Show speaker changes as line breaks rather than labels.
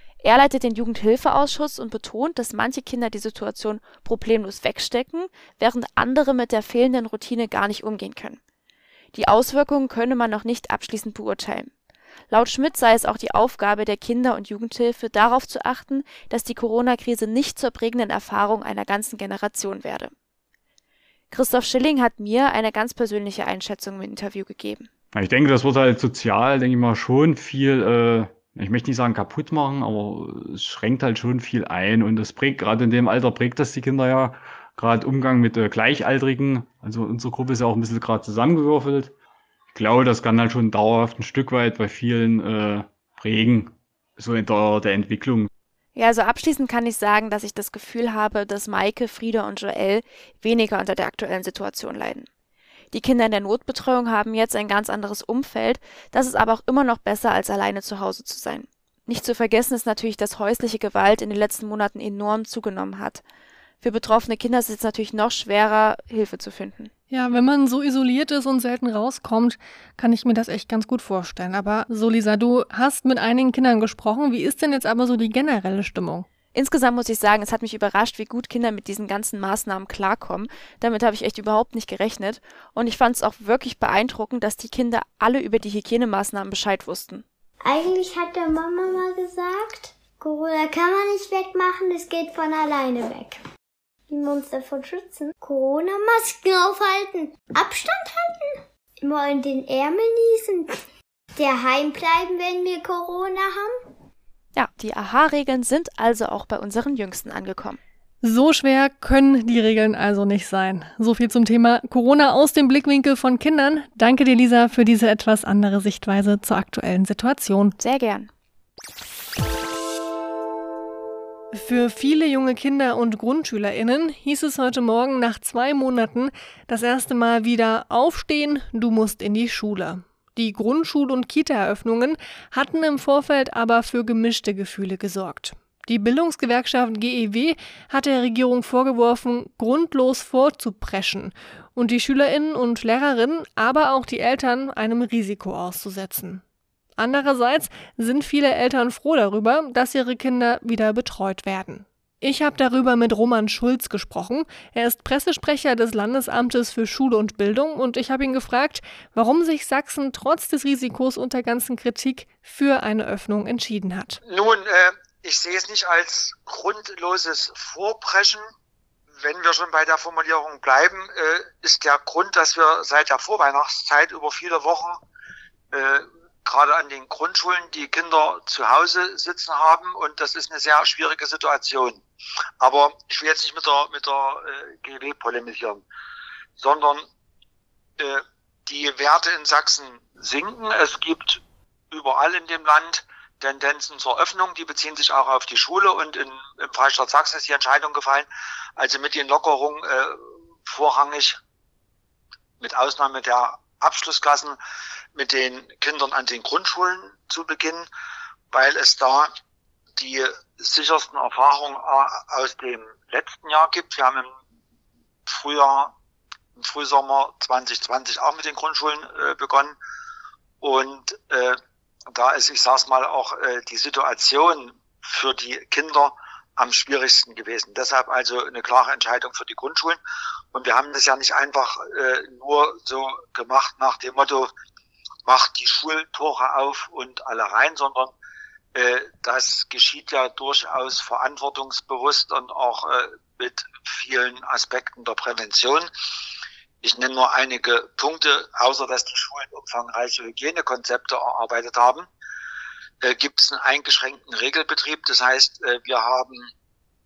Er leitet den Jugendhilfeausschuss und betont, dass manche Kinder die Situation problemlos wegstecken, während andere mit der fehlenden Routine gar nicht umgehen können. Die Auswirkungen könne man noch nicht abschließend beurteilen. Laut Schmidt sei es auch die Aufgabe der Kinder- und Jugendhilfe, darauf zu achten, dass die Corona-Krise nicht zur prägenden Erfahrung einer ganzen Generation werde. Christoph Schilling hat mir eine ganz persönliche Einschätzung im Interview gegeben.
Ich denke, das wird halt sozial, denke ich mal, schon viel äh, ich möchte nicht sagen kaputt machen, aber es schränkt halt schon viel ein und das prägt, gerade in dem Alter prägt das die Kinder ja, gerade Umgang mit äh, Gleichaltrigen, also unsere Gruppe ist ja auch ein bisschen gerade zusammengewürfelt. Ich glaube, das kann halt schon dauerhaft ein Stück weit bei vielen äh, prägen, so in der, der Entwicklung.
Ja, also abschließend kann ich sagen, dass ich das Gefühl habe, dass Maike, Frieda und Joel weniger unter der aktuellen Situation leiden. Die Kinder in der Notbetreuung haben jetzt ein ganz anderes Umfeld, das ist aber auch immer noch besser, als alleine zu Hause zu sein. Nicht zu vergessen ist natürlich, dass häusliche Gewalt in den letzten Monaten enorm zugenommen hat. Für betroffene Kinder ist es natürlich noch schwerer, Hilfe zu finden.
Ja, wenn man so isoliert ist und selten rauskommt, kann ich mir das echt ganz gut vorstellen. Aber so, Lisa, du hast mit einigen Kindern gesprochen. Wie ist denn jetzt aber so die generelle Stimmung?
Insgesamt muss ich sagen, es hat mich überrascht, wie gut Kinder mit diesen ganzen Maßnahmen klarkommen. Damit habe ich echt überhaupt nicht gerechnet. Und ich fand es auch wirklich beeindruckend, dass die Kinder alle über die Hygienemaßnahmen Bescheid wussten.
Eigentlich hat der Mama mal gesagt, Corona kann man nicht wegmachen, es geht von alleine weg. Wie wir uns davon schützen? Corona-Masken aufhalten, Abstand halten, immer in den Ärmel niesen, daheim bleiben, wenn wir Corona haben
ja, die Aha-Regeln sind also auch bei unseren Jüngsten angekommen.
So schwer können die Regeln also nicht sein. So viel zum Thema Corona aus dem Blickwinkel von Kindern. Danke dir, Lisa, für diese etwas andere Sichtweise zur aktuellen Situation.
Sehr gern.
Für viele junge Kinder und GrundschülerInnen hieß es heute Morgen nach zwei Monaten das erste Mal wieder aufstehen, du musst in die Schule. Die Grundschul- und Kita-Eröffnungen hatten im Vorfeld aber für gemischte Gefühle gesorgt. Die Bildungsgewerkschaft GEW hat der Regierung vorgeworfen, grundlos vorzupreschen und die Schülerinnen und Lehrerinnen, aber auch die Eltern einem Risiko auszusetzen. Andererseits sind viele Eltern froh darüber, dass ihre Kinder wieder betreut werden. Ich habe darüber mit Roman Schulz gesprochen. Er ist Pressesprecher des Landesamtes für Schule und Bildung und ich habe ihn gefragt, warum sich Sachsen trotz des Risikos und der ganzen Kritik für eine Öffnung entschieden hat.
Nun, äh, ich sehe es nicht als grundloses Vorpreschen. Wenn wir schon bei der Formulierung bleiben, äh, ist der Grund, dass wir seit der Vorweihnachtszeit über viele Wochen äh, gerade an den Grundschulen die Kinder zu Hause sitzen haben und das ist eine sehr schwierige Situation. Aber ich will jetzt nicht mit der, mit der äh, GW polemisieren, sondern äh, die Werte in Sachsen sinken. Es gibt überall in dem Land Tendenzen zur Öffnung, die beziehen sich auch auf die Schule und in, im Freistaat Sachsen ist die Entscheidung gefallen, also mit den Lockerungen äh, vorrangig, mit Ausnahme der Abschlussklassen, mit den Kindern an den Grundschulen zu beginnen, weil es da die sichersten Erfahrungen aus dem letzten Jahr gibt. Wir haben im Frühjahr, im Frühsommer 2020 auch mit den Grundschulen äh, begonnen. Und äh, da ist, ich sag's mal, auch äh, die Situation für die Kinder am schwierigsten gewesen. Deshalb also eine klare Entscheidung für die Grundschulen. Und wir haben das ja nicht einfach äh, nur so gemacht nach dem Motto, macht die Schultore auf und alle rein, sondern äh, das geschieht ja durchaus verantwortungsbewusst und auch äh, mit vielen Aspekten der Prävention. Ich nenne nur einige Punkte, außer dass die Schulen umfangreiche Hygienekonzepte erarbeitet haben, äh, gibt es einen eingeschränkten Regelbetrieb. Das heißt, äh, wir haben